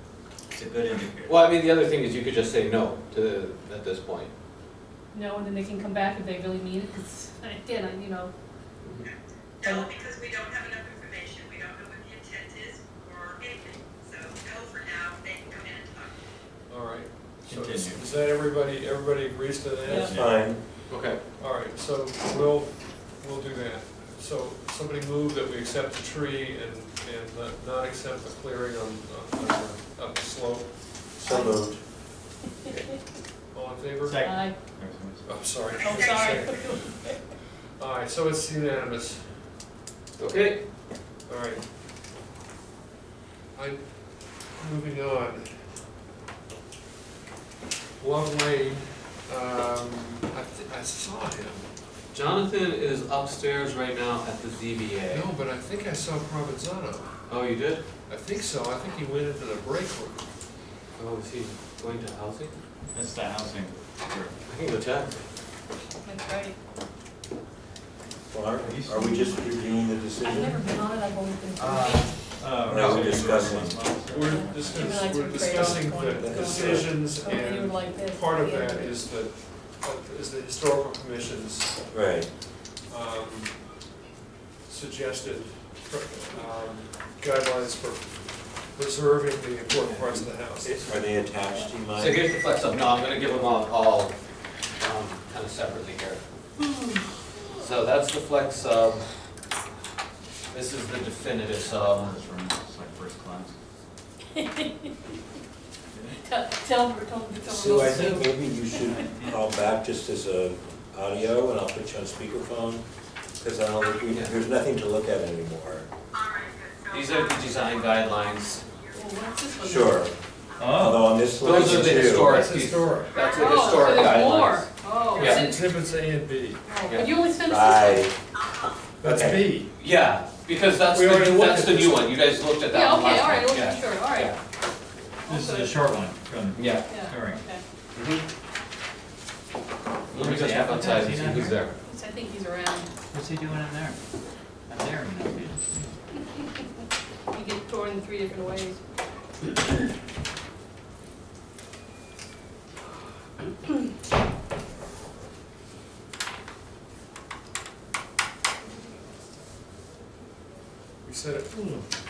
It's a good indicator. Well, I mean, the other thing is you could just say no to, the- at this point. no, and then they can come back if they really mean it, because, again, I- you know, No, because we don't have enough information, we don't know what the intent is or anything, so go for now, they can come in and talk. All right, so is Continue. is that everybody, everybody agrees to that? Yeah. Yeah. Fine. Okay. All right, so we'll, we'll do that. So somebody move that we accept the tree and, and not- not accept the clearing on, on, the- up the slope. So moved. All in favor? Second. I, I'm sorry. oh, sorry. All right, so it's unanimous. Okay. All right. I, moving on. Love Lane, um, I, thi- I saw him. Jonathan is upstairs right now at the ZBA. No, but I think I saw Provenzano. Oh, you did? I think so. I think he went into the break room. Oh, is he going to housing? That's the housing group. I can go check. That's right. Well, Are are we just reviewing the I've never decision? been on it, I've always been. Uh, uh, No, residential discussing. residential. We're discuss- Would you like to we're discussing create a- the decisions Oh, you would and like this. part of Yeah. that is the, is the historical commission's, Right. um, suggested, um, guidelines for preserving the important parts of the house. Are they attached, do you So mind? here's the flex up. No, I'm gonna give them all, all, um, kind of separately here. So that's the flex sub. This is the definitive sub. This room is like first class. Tell, tell, tell. tell- Sue, I think maybe you should call back just as a audio, and I'll put you on speakerphone, because I don't, think we- there's nothing to look at anymore. All right, good. So, These are the design guidelines. Well, Oh, what's this one? Sure, oh. although on this one, Those are the too. historic. That's historic. That's a Oh, so historic there's guidelines. more. Oh, Yeah. is it- Exhibits A and B. oh, Yeah. but you only sent us this Right, That's Okay. B. Yeah, because that's We the, already looked that's at the this new one. one, you guys looked at one. Yeah, that one okay, last all right, time. okay, sure, all right. This is a Okay. short one from. Yeah. Yeah, All right. okay. Let me just step outside and see who's there. So I think he's around. What's he doing in there? I'm there, you know. You get torn in three different ways. We said, it, hmm,